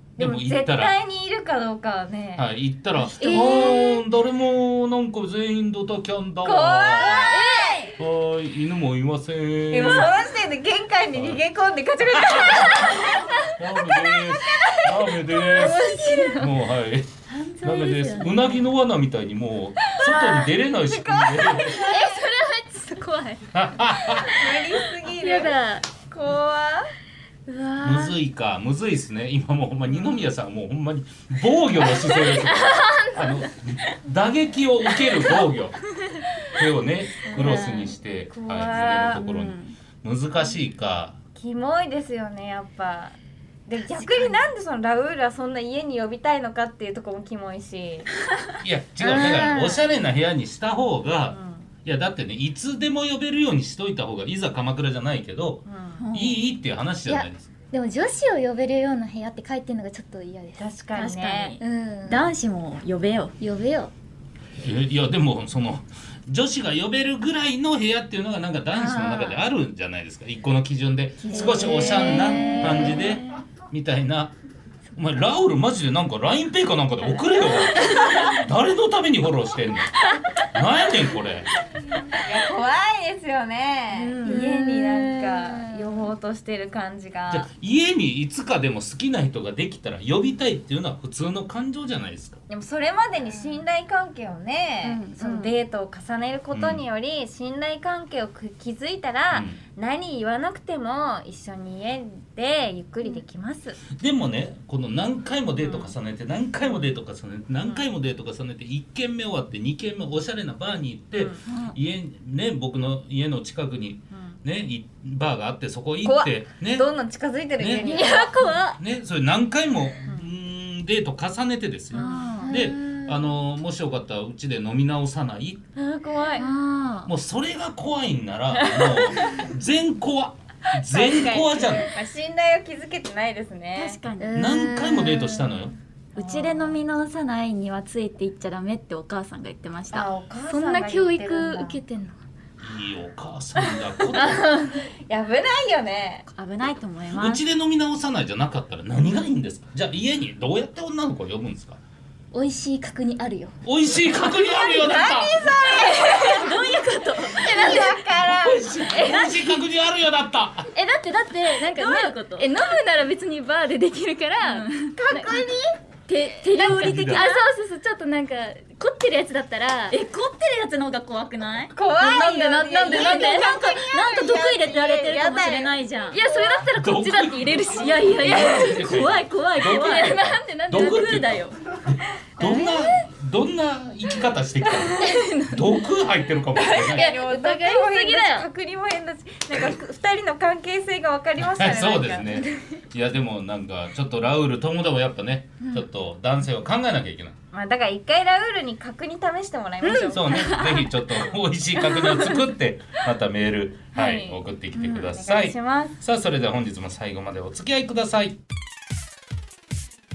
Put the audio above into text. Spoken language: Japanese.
ででもも行絶ったら、対にいるかどうかはね、はい、行ったら、えあー誰もなんか全員ドタキャンだわ怖いはーい犬もいませんでもその時点で玄関に逃げ込んでガチャガチャラーメンです。ラーメンです。もうはい。ラーメンです。うなぎの罠みたいにもう外に出れない仕組みで。ちょっと怖い。やりすぎやるだ。怖うわむずいか、むずいですね。今もうほんま二宮さんもうほんまに防御の姿勢 です。あの打撃を受ける防御。手をねクロスにして、怖いはい、胸のところに。難しいか。キモいですよねやっぱで逆になんでそのラウールはそんな家に呼びたいのかっていうところもキモいし、いや違う。だからおしゃれな部屋にした方うが。んいやだってねいつでも呼べるようにしといた方がいざ鎌倉じゃないけど、うん、うんいいっていう話じゃないですか。でも女子を呼べるような部屋って書いてるのがちょっと嫌です。確かにねうん。男子も呼べよ呼べよ。えいやでもその女子が呼べるぐらいの部屋っていうのがなんか男子の中であるんじゃないですか一個の基準で少しおしゃんな感じでみたいな。お前ラウルマジでなんか LINEPay かなんかで送れよ誰のためにフォローしてんのなんやねんこれいや怖いですよね、うん家になんか呼ぼうとしてる感じがじゃあ家にいつかでも好きな人ができたら呼びたいっていうのは普通の感情じゃないですかでもそれまでに信頼関係をね、そのデートを重ねることにより信頼関係を築いたら、何言わなくても一緒に家でゆっくりできます、でもねこの何回もデート重ねて何回もデート重ねて何回もデート重ねて1軒目終わって2軒目おしゃれなバーに行って、うん家ね僕の家の近くにねいバーがあってそこ行怖っってねどんどん近づいてる家に、ねねそれ何回も、うーんデート重ねてですよ。であのもしよかったらうちで飲み直さない怖いあもうそれが怖いんならもう 全コア全コアじゃん信頼を築けてないですね確かにあ。何回もデートしたのよ。うちで飲み直さないにはついていっちゃダメってお母さんが言ってましたあお母さそんんがな言って教る育んだ受けてんの。いいお母さんがこや危ないよね危ないと思いうますちで飲み直さないじゃなかったら何がいいんですかじゃあ家にどうやって女の子を呼ぶんですか美味しい角煮あるよ。美味しい角煮あるよだっただから美味しい美味しい角煮あるよだったえだってだってなんかどういうことえ飲むなら別にバーでできるから。角煮。手手料理的角煮あだそうそうそうちょっとなんか凝ってるやつだったら。え凝ってるやつの方が怖くない怖いよなんでなんでなんでなんでなんかなんか毒入れてられてるかもしれいないじゃんいやそれだったらこっちだって入れるし。いやいやいや。怖い怖い怖いなんでなんで。毒毒ってだよどんなどんな生き方してき たの毒入ってるかもしれないいやお互いすぎだよ隔離も変だしなんか二人の関係性が分かりましたね そうですねいやでもなんかちょっとラウールともどもやっぱね、ちょっと男性は考えなきゃいけないまあだから一回ラウールに確認試してもらいましょう、そうね、ぜひちょっと美味しい角煮を作ってまたメール、はいはい送ってきてくだおさ願いいしますさあそれでは本日も最後までお付き合いください